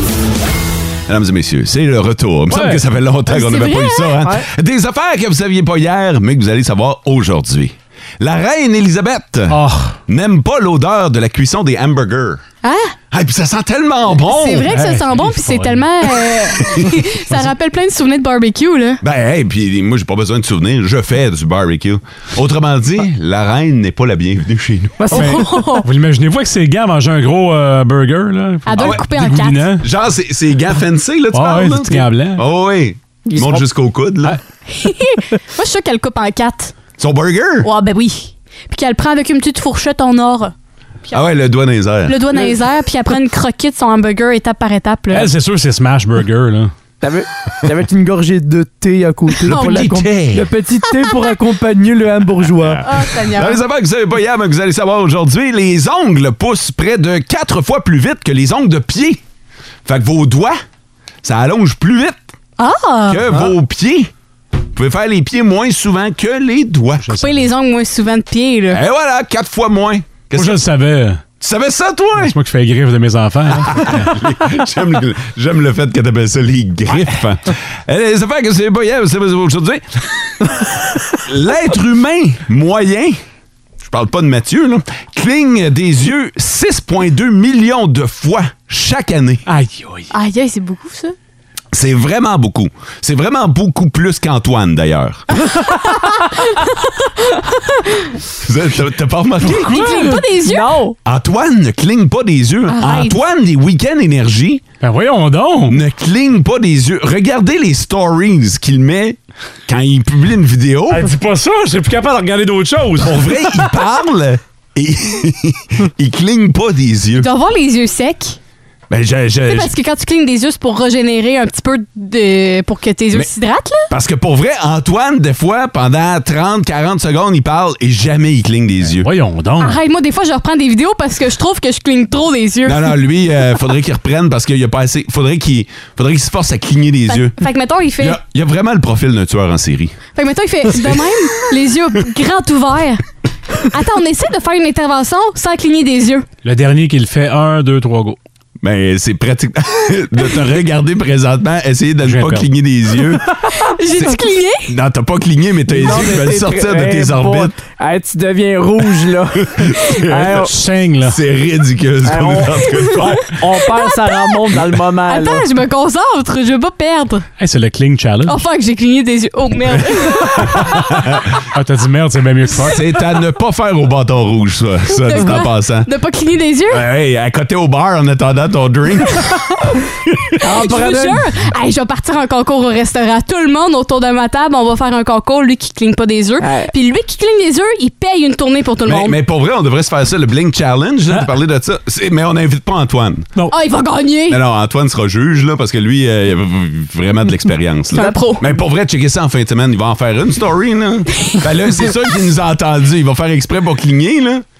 Mesdames et messieurs, c'est le retour. Il me semble que ça fait longtemps Ouais, Ah, qu'on c'est n'avait pas vrai, eu ça. hein? Des affaires que vous saviez pas hier, mais que vous allez savoir aujourd'hui. La reine Elisabeth Ah. Ah, n'aime pas l'odeur de la cuisson des hamburgers. Hein? Ah, puis ça sent tellement bon! C'est vrai que ça Oh, Hey, sent bon, puis c'est tellement. euh, ça rappelle plein de souvenirs de barbecue, là. Ben, hey, puis moi, j'ai pas besoin de souvenirs. Je fais du barbecue. Autrement dit, Ah. la reine n'est pas la bienvenue chez nous. Oh. Vous l'imaginez-vous que ces gars mangent un gros euh, burger? Là? Elle ben- doit Ah le ouais, couper en quatre. dégoulinant. Genre, c'est c'est gants fencés, là, tu Ah parles? ouais, là? des petits gants blancs. Ah oui. Ils montent seront- jusqu'au coude, là. Ah. Moi, je suis sûre qu'elle le coupe en quatre. Son burger? Ouais, ben oui. Puis qu'elle le prend avec une petite fourchette en or, Ah ouais, le doigt dans les airs. le doigt dans les airs, puis elle prend une croquette de son hamburger étape par étape, là. Elle, c'est sûr, c'est Smash Burger. Là. T'avais t'avais une gorgée de thé à côté. Le pour petit l'accom- thé. Ah. Le petit thé pour accompagner le hambourgeois. Oh, Seigneur. Dans les affaires que vous savez pas hier, mais que vous allez savoir aujourd'hui, les ongles poussent près de quatre fois plus vite que les ongles de pied. Fait que vos doigts, ça allonge plus vite Ah! que vos pieds. Vous pouvez faire les pieds moins souvent que les doigts. Couper les ongles moins souvent de pied, là. Et voilà, quatre fois moins. Qu'est-ce Moi, je que- le savais. Tu savais ça, toi? C'est moi qui fais griffe de mes enfants. hein. J'aime le, j'aime le fait que t'appelles ça les griffes. Euh, Les affaires que c'est pas hier, c'est pas aujourd'hui. L'être humain moyen, je parle pas de Mathieu, là, cligne des yeux 6,2 millions de fois chaque année. Aïe, aïe. Aïe, aïe, c'est beaucoup, ça. C'est vraiment beaucoup. C'est vraiment beaucoup plus qu'Antoine, d'ailleurs. T'as t'as pas remarqué? Il cligne pas des yeux? Non! Antoine ne cligne pas des yeux. Arrête. Antoine des Week-ends Énergie Ben voyons donc. ne cligne pas des yeux. Regardez les stories qu'il met quand il publie une vidéo. Elle dit pas ça, je suis plus capable de regarder d'autres choses. Pour vrai, il parle et il cligne pas des yeux. Tu dois avoir les yeux secs. Ben, je- je- Tu sais, parce que quand tu clignes des yeux, c'est pour régénérer un petit peu de. pour que tes yeux Mais- s'hydratent, là. parce que pour vrai, Antoine, des fois, pendant 30, 40 secondes, il parle et jamais il cligne des yeux. Voyons donc. Arrête, moi, des fois, je reprends des vidéos parce que je trouve que je cligne trop des yeux. Non, non, lui, euh, faudrait qu'il reprenne parce qu'il a pas assez. Faudrait qu'il faudrait qu'il se force à cligner des Fait, yeux. fait que, mettons, il Il fait. a, il a vraiment le profil d'un tueur en série. Fait que, mettons, il fait de même, les yeux grands ouverts. Attends, on essaie de faire une intervention sans cligner des yeux. Le dernier qui le fait, un, deux, trois, go. Mais Ben, c'est pratique de te regarder présentement, essayer de Je ne vais pas perdre. cligner des yeux. J'ai-tu cligné? Non, t'as pas cligné, mais t'as les yeux qui veulent sortir de tes orbites. Hey, tu deviens rouge, là. Hey, Je saigne, là. C'est ridicule ce Ah, qu'on est en on- train de faire. on, on perd sa remonte dans le moment. là. Attends, je me concentre, je veux pas perdre. Hey, c'est le Cling Challenge. Oh fuck, j'ai cligné des yeux. Oh merde. Ah, t'as dit merde, c'est bien mieux que faire. C'est à ne pas faire au bâton rouge, ça, ça De dit en quoi? passant. De pas cligner des yeux? Hey, à côté au bar en attendant ton drink. Ah, Je vous Brandon, jure, hey, je vais partir en concours au restaurant. Tout le monde autour de ma table, on va faire un concours. Lui qui cligne pas des yeux. Ouais. Puis lui qui cligne des yeux, il paye une tournée pour tout le mais, monde. mais pour vrai, on devrait se faire ça, le Blink Challenge, là, de parler de ça. C'est- Mais on n'invite pas Antoine. Ah, il va gagner! Non, non, Antoine sera juge, là, parce que lui, euh, il a v- vraiment de l'expérience. là. C'est un pro. Mais pour vrai, checker ça en fin de semaine, il va en faire une story, là. ben là, c'est sûr qu'il nous a entendu. Il va faire exprès pour cligner, là.